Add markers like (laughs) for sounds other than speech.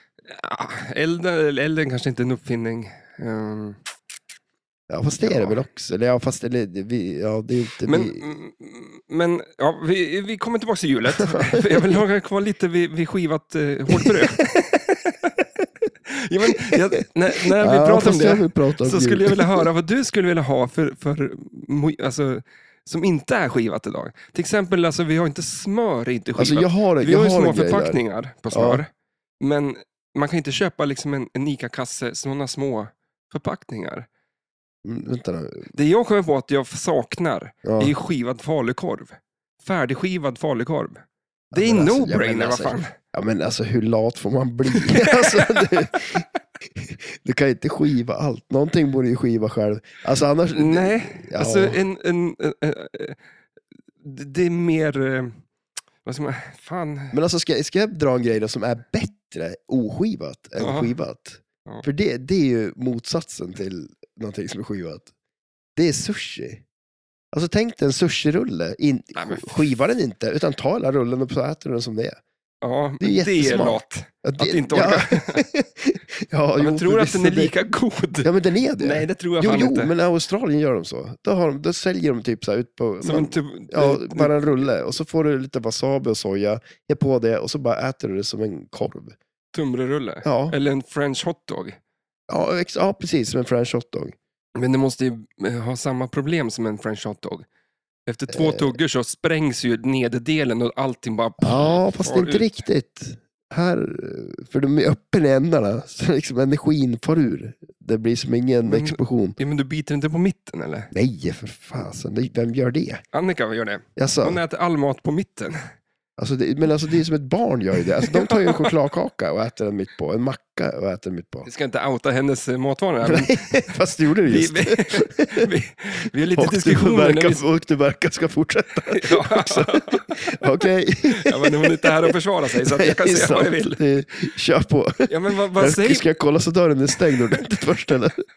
Ja, elden, elden kanske inte är en uppfinning. Ehm, Ja, fast det är det Ja. väl också. Eller, ja, fast eller, det- vi, ja, det är ju inte men vi. mm, men ja, vi, vi kommer tillbaka till (laughs) hjulet. För jag vill hålla kvar lite vid, vid skivat eh, hårt bröd. ja, men, jag, när, när vi ja, pratar om fast det. jag vill prata om så jul. skulle jag vilja höra vad du skulle vilja ha för, för mo- alltså, som inte är skivat idag. Till exempel, alltså, vi har inte smör är inte skivat. Alltså jag har, vi jag har ju har små en grej där. förpackningar på smör, men man kan inte köpa liksom en, en ICA-kasse, sådana små förpackningar. Mm, Vänta nu. Det jag kommer på att jag saknar Ja. är ju skivad falukorv. Färdigskivad falukorv. Det är Ja, men alltså, ja, men no-brainer, alltså, vad (laughs) fan. ja men alltså hur lat får man bli? (laughs) alltså, du, du kan ju inte skiva allt. Någonting borde ju skiva själv. Alltså annars... Nej, Ja. alltså en, en, eh, eh, eh, det- det är mer, eh, vad ska man, fan. Men alltså ska, ska jag dra en grej då som är bättre oskivat än Ja. skivat? Ja. För det, det är ju motsatsen till någonting som är skivat. Det är sushi. Alltså tänk dig en sushirulle, in, Nej, men- skiva den inte, utan ta hela rullen och så äter du den som det är. Ja, Det är men det är jättesmart. lat. Ja, Att inte (laughs) Ja, orka. ja, Ja, jo, men tror du att den förvisso, är det- lika god? Ja men den är det. Nej, det tror jag jo, fan jo inte. men i Australien gör de så. Då, har de, då säljer de typ så här ut på... Som man, en tub... Ja, bara en rulle. Och så får du lite wasabi och soja, ge på det och så bara äter du det som en korv. tumrerulle. Ja, Eller en french hotdog. ja, ex- ja precis, som en french hotdog. Men det måste ju eh, ha samma problem som en french hotdog. Efter två Eh. tuggor så sprängs ju nederdelen och allting bara... Ja, fast far inte ut. riktigt. Här, för de är öppen i ändarna, (laughs) så liksom energin far ur. Det blir som ingen Men- explosion. Ja, men du biter inte på mitten eller? Nej, för fasen, det- vem gör det? Annika gör det. Hon Alltså, äter all mat på mitten. alltså det, men alltså det är som ett barn gör ju det. Alltså, de tar (laughs) ju en chokladkaka och äter den mitt på, en macka och äter den mitt på. Vi ska inte outa hennes eh, matvanor här, (laughs) men Fast det gjorde du vi, just. vi, (laughs) vi, vi har lite Och du, diskussioner. När vi, verkar, och du verkar ska fortsätta. (laughs) ja, alltså. Okej. ja, men hon är inte här och försvarar sig så att jag kan (laughs) Det är säga vad jag sant. vill. Det- Kör på. Ja, men vad, vad säger Ska jag kolla så dörren är stängd ordentligt först eller?